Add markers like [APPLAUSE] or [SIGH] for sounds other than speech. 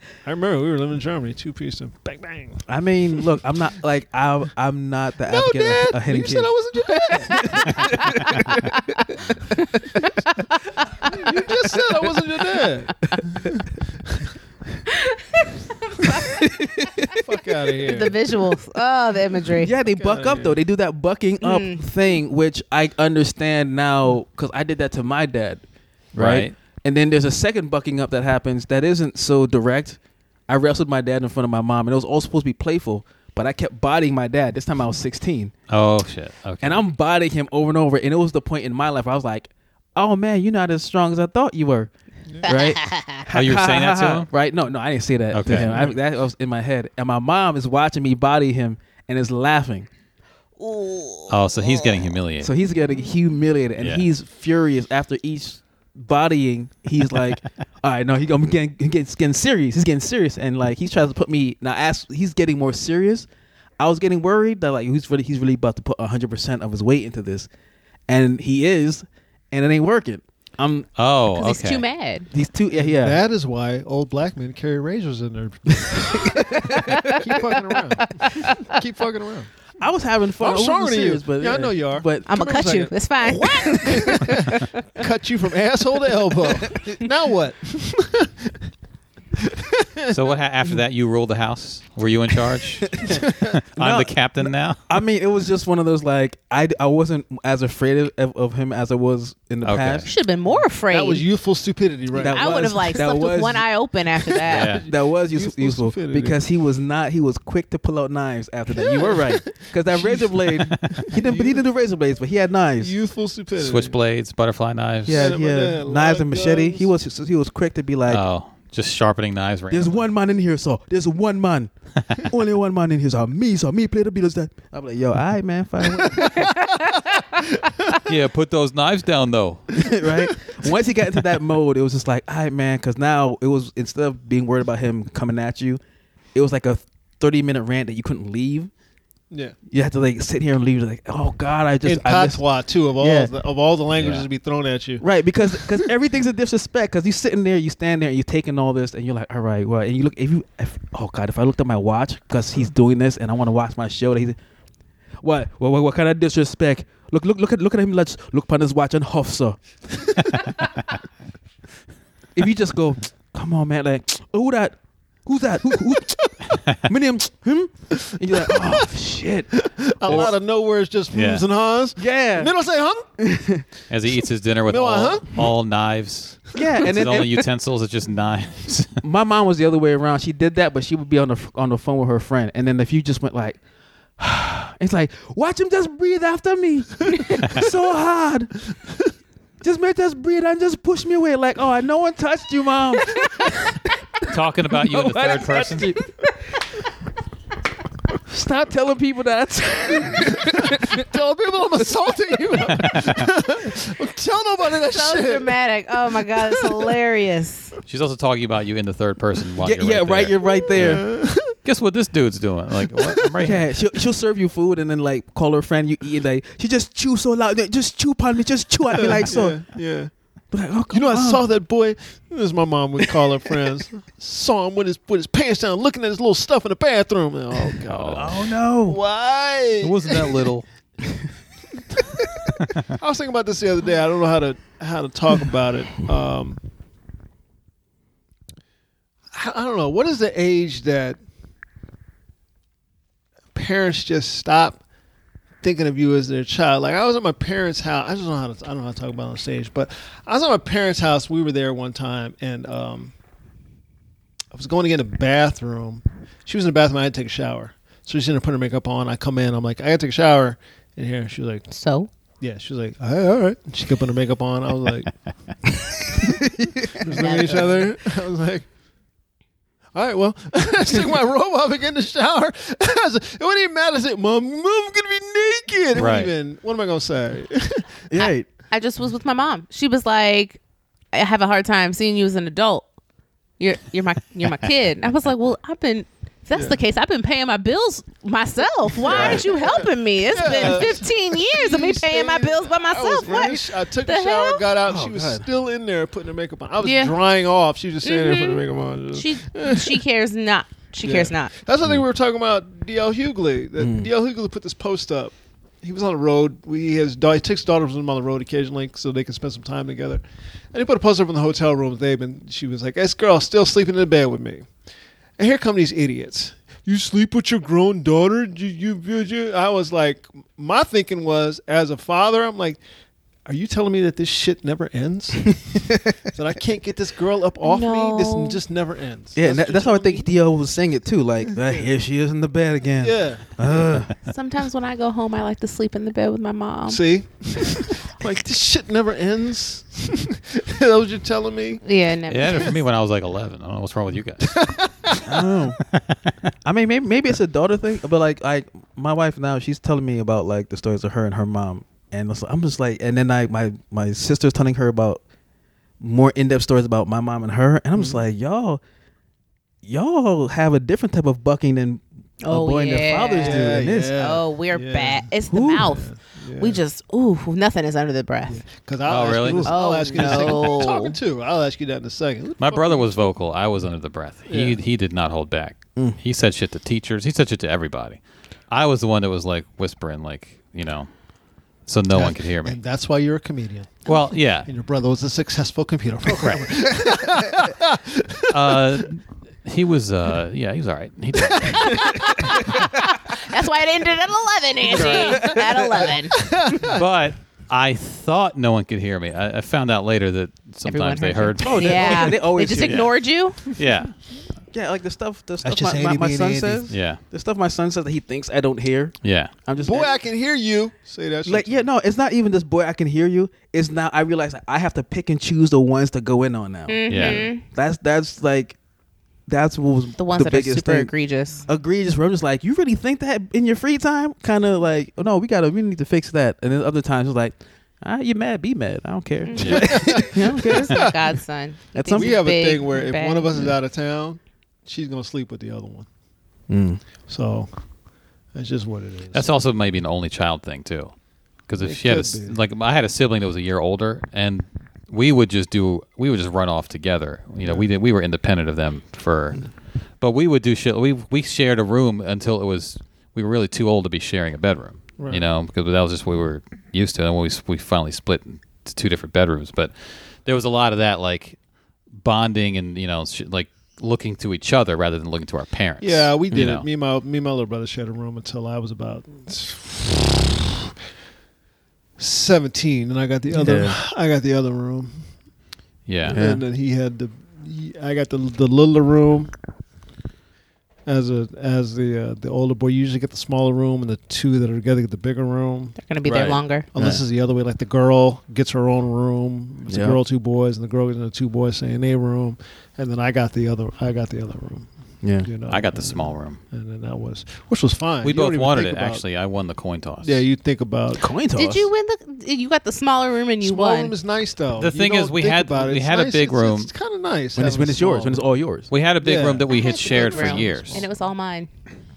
I remember we were living in Germany, two piece and bang bang. I mean, look, I'm not like I'm. I'm not [LAUGHS] the No, advocate Dad, of- of hitting you said kids. I wasn't your dad. [LAUGHS] you just said I wasn't your dad. Fuck out of here. The visuals. [LAUGHS] Oh, the imagery. Yeah, they Fuck buck outta up here. though. They do that bucking up Mm. thing, which I understand now because I did that to my dad, right? Right. And then there's a second bucking up that happens that isn't so direct. I wrestled my dad in front of my mom, and it was all supposed to be playful, but I kept bodying my dad. This time I was 16, Oh shit. Okay. and I'm bodying him over and over. And it was the point in my life where I was like, "Oh man, you're not as strong as I thought you were," right? How Oh, you were saying that [LAUGHS] to him? Right? No, no, I didn't say that Okay. to him. I, that was in my head, and my mom is watching me body him and is laughing. Oh, so he's getting humiliated. So he's getting humiliated, and Yeah. he's furious after each bodying. He's [LAUGHS] like, "All right, no, he, I'm getting, he gets- getting serious. He's getting serious, and like he tries to put me now. As he's getting more serious, I was getting worried that like he's really he's really about to put 100 percent of his weight into this, and he is, and it ain't working. I'm oh, okay. 'Cause He's too mad. these two, yeah, yeah. That is why old black men carry razors in their. [LAUGHS] Keep fucking around. Keep fucking around. I was having fun. I'm I wasn't stronger than you. serious, but Yeah, I know you are. But I'm Come gonna here a cut you. second. It's fine. Cut you from asshole to elbow. [LAUGHS] now what? So what? Ha- after that, you ruled the house. Were you in [LAUGHS] charge? I'm No. the captain now. I mean, it was just one of those like I, I wasn't as afraid of, of him as I was in the Okay. past. Should have been more afraid. That was youthful stupidity, right? That I would have was- like that slept was- with one eye open after that. Yeah. [LAUGHS] that was use- Useful useful, stupidity. because he was not. He was quick to pull out knives after that. You were right because that razor blade. He didn't. he didn't do razor blades, but he had knives. youthful stupidity. Switchblades, butterfly knives. yeah, Yeah, yeah, yeah, knives and like machete. He was. those. He was quick to be like, Oh, just sharpening knives. "There's randomly. one man in here, so there's one [LAUGHS] man, only one man in here, so me, so me play the Beatles." That I'm like, "Yo, all right, man, fine, [LAUGHS] yeah, put those knives down though. right?" Once he got into that mode, it was just like, "All right, man," because now it was instead of being worried about him coming at you, it was like a 30 minute rant that you couldn't leave. Yeah. You had to like sit here and leave. Like, oh God, I In just I missed- patois too, of all Yeah. the, of all the languages Yeah. to be thrown at you. [LAUGHS] Right, because because everything's a disrespect. Because you sitting there, you stand there, and you're taking all this, and you're like, all right, well, and you look if you, if, oh god, if I looked at my watch because he's doing this, and I want to watch my show, that he's, what, what, what, what kind of disrespect? Look, look, look at, look at him. Let's look upon his watch and huff, sir. [LAUGHS] if you just go, come on, man, like, who that? Who's that? Who? [LAUGHS] who my name, him? And you're like, oh shit, A lot of no words, just Yeah. hmms and hahs. yeah, And then I'll say, [LAUGHS] huh? As he eats his dinner with No, all, uh-huh. all knives. yeah, and It's then. only and- utensils. It's just [LAUGHS] knives. my mom was the other way around. She did that, but she would be on the on the phone with her friend, and then if you just went like, [SIGHS] it's like watch him just breathe after me, [LAUGHS] so hard. Just make us breathe and just push me away. Like, oh, no one touched you, mom. Talking about [LAUGHS] you in the Nobody third touched person. you. Stop telling people that. [LAUGHS] Tell people I'm assaulting you. [LAUGHS] Tell nobody that [LAUGHS] So shit. dramatic. Oh my god, [LAUGHS] it's hilarious. She's also talking about you in the third person. While yeah, you're yeah, right. right. there. You're right there. Guess what this dude's doing? Like, what? I'm right [LAUGHS] here. Yeah, she'll, she'll serve you food and then like call her friend. You eat like she just chew so loud. Just chew upon me. Just chew at me like so. [LAUGHS] Yeah. Be like, oh, You know, I come on. saw that boy. This is my mom would call her friends. [LAUGHS] saw him with his with his pants down, looking at his little stuff in the bathroom. Oh God! Oh no. Why? It wasn't that little. I was thinking about this the other day. I don't know how to how to talk about it. Um, I, I don't know. What is the age that parents just stop thinking of you as their child? Like I was at my parents' house. I just don't know how to. I don't know how to talk about it on stage. But I was at my parents' house. We were there one time, and um, I was going to get in the bathroom. She was in the bathroom. I had to take a shower. So she's gonna put her makeup on. I come in. I'm like, I gotta take a shower. And here she was like, So yeah, she was like, all right, all right. She kept putting her makeup on. [LAUGHS] I was like, just looking at each other. I was like, All right, well, [LAUGHS] I took my robe off and get in the shower. [LAUGHS] I was like, it wouldn't even matter. I said, Mom, I'm going to be naked. It wouldn't Right. Even, what am I going to say? Yeah. I just was with my mom. She was like, I have a hard time seeing you as an adult. You're you're my you're my kid. And I was like, Well, I've been if that's the case, I've been paying my bills myself. Why aren't you helping me? It's Yeah. been fifteen years [LAUGHS] of me paying my bills by I, was myself. in the What? sh- I took the a shower, hell? got out. Oh, she was God. still in there putting her makeup on. I was Yeah. Mm-hmm. drying off. She was just sitting there putting her makeup on. Just- [LAUGHS] She she cares not. She Yeah. cares not. That's the thing we were talking about. DL Hughley. That Mm. DL Hughley put this post up. He was on the road. We his da- he takes his daughters with him on the road occasionally so they can spend some time together. And he put a post up in the hotel room. They've been. She was like, "This girl's still sleeping in the bed with me." And here come these idiots. You sleep with your grown daughter. You, you, you, you. I was like, my thinking was, as a father, I'm like, are you telling me that this shit never [LAUGHS] ends? that I can't get this girl up off me? No. This just never ends. Yeah, what and that, you're that's how I telling me? think Dio was saying it too. Like, "Ah, here she is in the bed again. Uh, Yeah. Ugh. Sometimes when I go home I like to sleep in the bed with my mom. See, like this shit never ends. [LAUGHS] Is that what you're telling me? Yeah, never. Yeah, for me when I was like 11. I don't know what's wrong with you guys. Oh. I mean, maybe maybe it's a daughter thing, but like like my wife now, she's telling me about like the stories of her and her mom, and it's like- I'm just like, and then like my my sister's telling her about more in depth stories about my mom and her, and I'm just like, y'all, y'all have a different type of bucking than a Oh, boy and their yeah. fathers do. Yeah, And this, yeah. [LAUGHS] Oh, we're Yeah. bad. It's the Ooh. mouth. We just ooh, nothing is under the breath. Because I'll Oh, ask really? you. I'll Oh, ask you in a second. no. I'm talking to. I'll ask you that in a second. Who the My fuck- brother was vocal. I was under the breath. He Yeah. he did not hold back. He said shit to teachers. He said shit to everybody. I was the one that was like whispering, like you know, so no one could hear [LAUGHS] me. And that's why you're a comedian. Well, yeah, And your brother was a successful computer programmer. [LAUGHS] uh, he was. Uh, yeah, he was all right. He did. That's why it ended at eleven, Angie. [LAUGHS] at eleven. but I thought no one could hear me. I, I found out later that Everyone sometimes they heard heard. you. Oh, they- yeah, oh, they always just do that. ignored you. yeah, yeah, like the stuff the stuff just my, Andy my, my being son Andy. says. yeah, The stuff my son says that he thinks I don't hear. yeah. I'm just Boy, like- I can hear you. Say that. shit. like yeah no it's not even this boy i can hear you it's now i realize that i have to pick and choose the ones to go in on now Yeah. that's that's like that's what was The ones that are biggest super thing. egregious. egregious where i'm just like you really think that in your free time kind of like oh, no we gotta we need to fix that and then other times it's like ah, you mad be mad i don't care Mm. Yeah. [LAUGHS] Yeah, i don't care It's my godson. He At thinks some- we he's have big, a thing where if bad. one of us is out of town, she's gonna sleep with the other one. Mm. So that's just what it is. That's also maybe an only child thing too, because if It she had a, could s- be. like I had a sibling that was a year older, and we would just do we would just run off together. You know, we did we were independent of them for, but we would do shit. We we shared a room until it was we were really too old to be sharing a bedroom. Right. You know, because that was just what we were used to, and when we s- we finally split into two different bedrooms. But there was a lot of that like bonding and you know sh- like looking to each other rather than looking to our parents. Yeah, we you did it. know? Me and my me and my little brother shared a room until I was about seventeen, and I got the other Yeah. I got the other room, Yeah. Yeah. and then he had the he, I got the the littler room. As a as the uh, the older boy, you usually get the smaller room, and the two that are together get the bigger room. They're gonna be Right. there longer. Unless Yeah. it's the other way, like the girl gets her own room. It's Yeah. a girl, two boys, and the girl gets the two boys stay in a room, and then I got the other I got the other room. yeah You know, Hmm. I got the small room. and then that was which was fine. We You don't both even wanted think it. about- Actually, I won the coin toss. Yeah, you think about coin toss Did you win the? You got the smaller room and you small won. room is nice though. The You thing don't is, we think had- about it. we It's had a nice. big It's- room. It's, kind of nice when it's having when a it's yours small when it's all yours we had a big Yeah. room that we I had the shared big for room, years. and it was Mm-hmm. all mine.